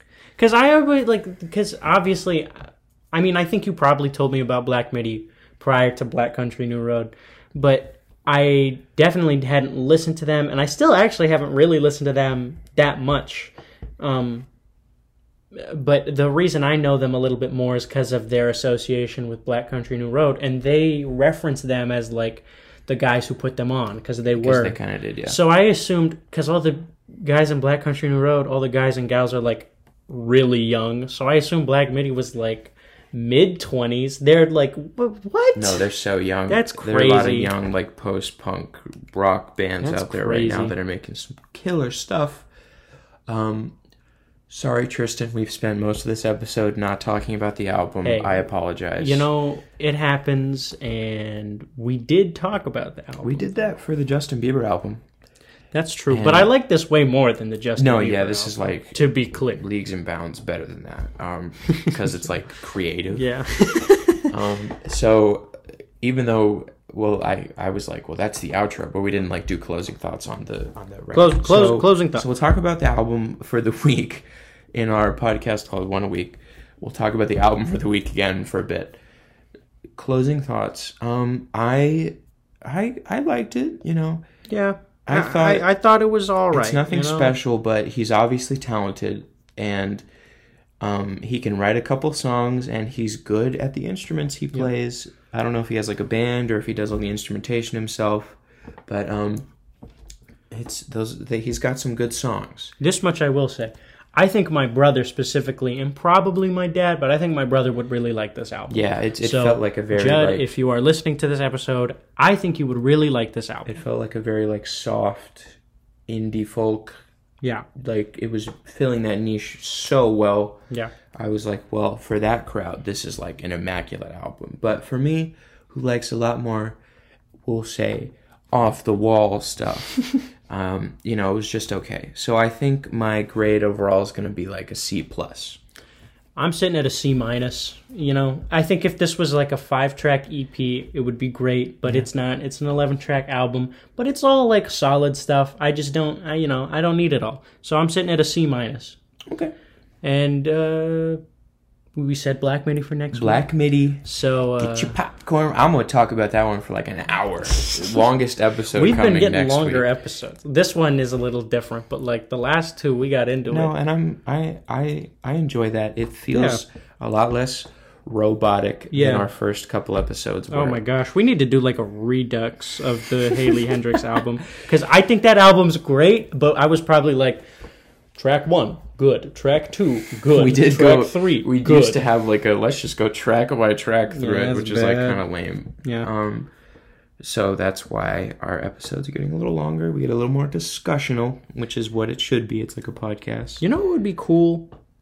Because I always like because obviously, I mean, I think you probably told me about Black Midi prior to Black Country New Road, but I definitely hadn't listened to them, and I still actually haven't really listened to them that much. Um, but the reason I know them a little bit more is because of their association with Black Country New Road, and they reference them as like the guys who put them on because they were they kind of did, yeah. so I assumed because all the guys in Black Country New Road, all the guys and gals are like really young. So I assumed Black Midi was like mid twenties. They're like, what? No, they're so young. That's crazy There are a lot of young, like post punk rock bands That's out there right now that are making some killer stuff. Um, sorry, Tristan. We've spent most of this episode not talking about the album. Hey, I apologize. you know, it happens, and we did talk about the album. we did that for the Justin Bieber album. That's true, And- but I like this way more than the Justin. No, Bieber yeah, this is like to be clear. leagues and bounds better than that. Um, because it's like creative. Yeah, Um, so even though, well, I I was like, well, that's the outro, but we didn't like do closing thoughts on the on the record. Close- close- So- closing thoughts. So we'll talk about the album for the week in our podcast called One a Week. We'll talk about the album for the week again for a bit. Closing thoughts. Um, I I I liked it. You know, yeah. I thought- I, I thought it was all right. it's nothing you know? special, but he's obviously talented and. Um, he can write a couple songs and he's good at the instruments he plays. I don't know if he has like a band or if he does all the instrumentation himself, but um, it's those. They, he's got some good songs. This much I will say. I think my brother specifically, and probably my dad, but I think my brother would really like this album. Yeah, it, it So, felt like a very Judd, like, if you are listening to this episode, I think you would really like this album. it felt like a very like soft indie folk. Yeah, Like it was filling that niche so well. yeah. I was like, well, for that crowd, this is like an immaculate album. But for me, who likes a lot more, we'll say, off the wall stuff, um, you know, it was just okay. So I think my grade overall is going to be like a C plus. I'm sitting at a C minus. You know, I think if this was like a five track EP, it would be great, but it's not. It's an 11 track album, but it's all like solid stuff. I just don't, I, you know, I don't need it all. So I'm sitting at a C minus. Okay. And uh we said Black Midi for next week. Black MIDI. So uh, Get your popcorn. I'm going to talk about that one for like an hour. Longest episode We've been getting longer week. episodes. This one is a little different, but like the last two, we got into No, it. No, and I'm I I I enjoy that. It feels a lot less robotic Yeah. than our first couple episodes. Oh my gosh, we need to do like a redux of the Haley Heynderickx album because I think that album's great, but I was probably like, track one, good. Track two, good. we did track go three. We good. used to have like a let's just go track by track through Yeah, which is like kind of lame. Yeah. Um, so that's why our episodes are getting a little longer. We get a little more discussional, which is what it should be. It's like a podcast. You know what would be cool?